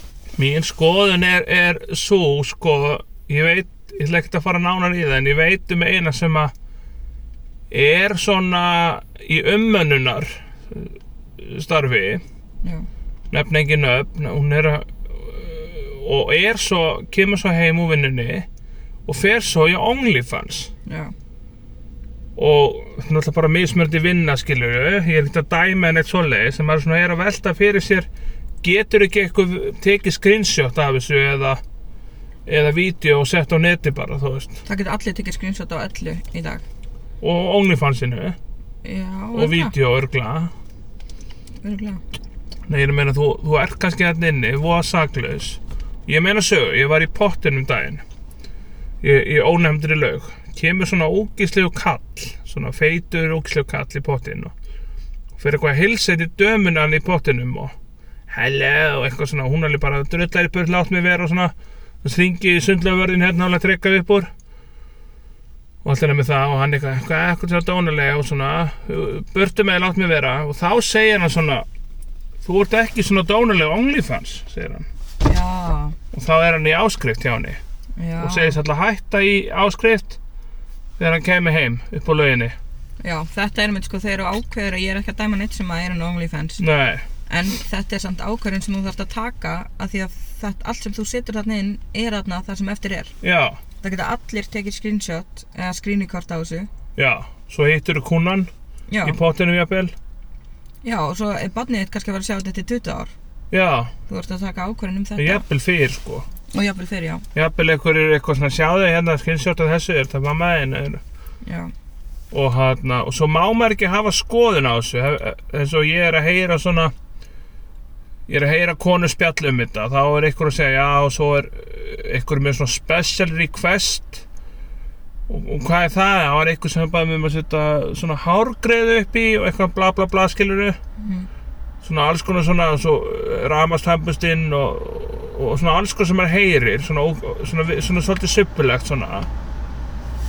Mín skoðun er, er svo, sko, ég veit, ég ætla ekkert að fara nánar í það, en ég veit um eina sem að er svona í ummönnunar eh, starfi, Já, nefn engin öfn, hún er að, eh, og er svo, kemur svo heim úr vinnunni og fer svo í OnlyFans já, og náttúrulega bara mismördi vinna skilur ég er ekkert að dæma en eitt svoleið sem maður svona er að velta fyrir sér getur ekki eitthvað tekið screenshot af þessu eða eða vídeo og sett á neti bara þú veist það getur allir tekið screenshot á öllu í dag og OnlyFansinu Já, og vídeo örgla Örgulega nei ég er að meina þú, þú ert kannski þarna inni voða saklaus ég meina sög ég var í pottinum daginn ég, ég ónefndri lög kemur svona ógislegu kall svona feitur ógislegu kall í pottin og fyrir eitthvað að hilsa þetta dömunan í pottinum og hello, eitthvað svona, hún alveg bara drullar í börn, látt mig vera og svona það ringi í sundlöfverðin hérna alveg trekkað upp úr og allir nefnir það og hann eitthvað, eitthvað, eitthvað svo dónulega og svona, burtu með, látt mig vera og þá segir hann svona þú ert ekki svona dónulega OnlyFans, segir hann Já, og þá er hann í áskrift hjá henni já og segist alltaf hætta í áskrift þegar hann kemur heim upp á lauginni Já, þetta er mitt sko, þeir eru ákveður og ég er ekki að dæma neitt sem að er en OnlyFans nei, En þetta er samt ákvörðin sem þú þarft að taka af því að þetta, allt sem þú setur þarna inn er þarna það sem eftir er. já, Það geta allir tekið screenshot eða screenikort á þessu. já svo hittur þú kúnan Já, í pottinu jafnvel já og svo er barnið þitt kannski að vera að sjá þetta í 20 ár. já, Þú ert að taka ákvörðin um þetta. jafnvel fyrir sko Og jafnvel fyrir, já. jafnvel einhver er eitthvað svona sjáðu hérna screenshot af þessu er það mamma þín er- Já, og hérna og svo má maður ekki hafa skoðun á þessu hef- eins og ég er að heyra svona ég er að heyra konu spjall um þetta þá er einhver að segja já og svo er uh, einhver með svona special request og, og hvað er það það var einhver sem bara með maður að setja svona hárgreðu upp í og eitthvað bla bla bla skiluru Mhm. svona alls konar svona svo ramastambustinn og, og svona alls konar sem maður heyrir svona, ó- svona, svona, svona svolítið suppulegt svona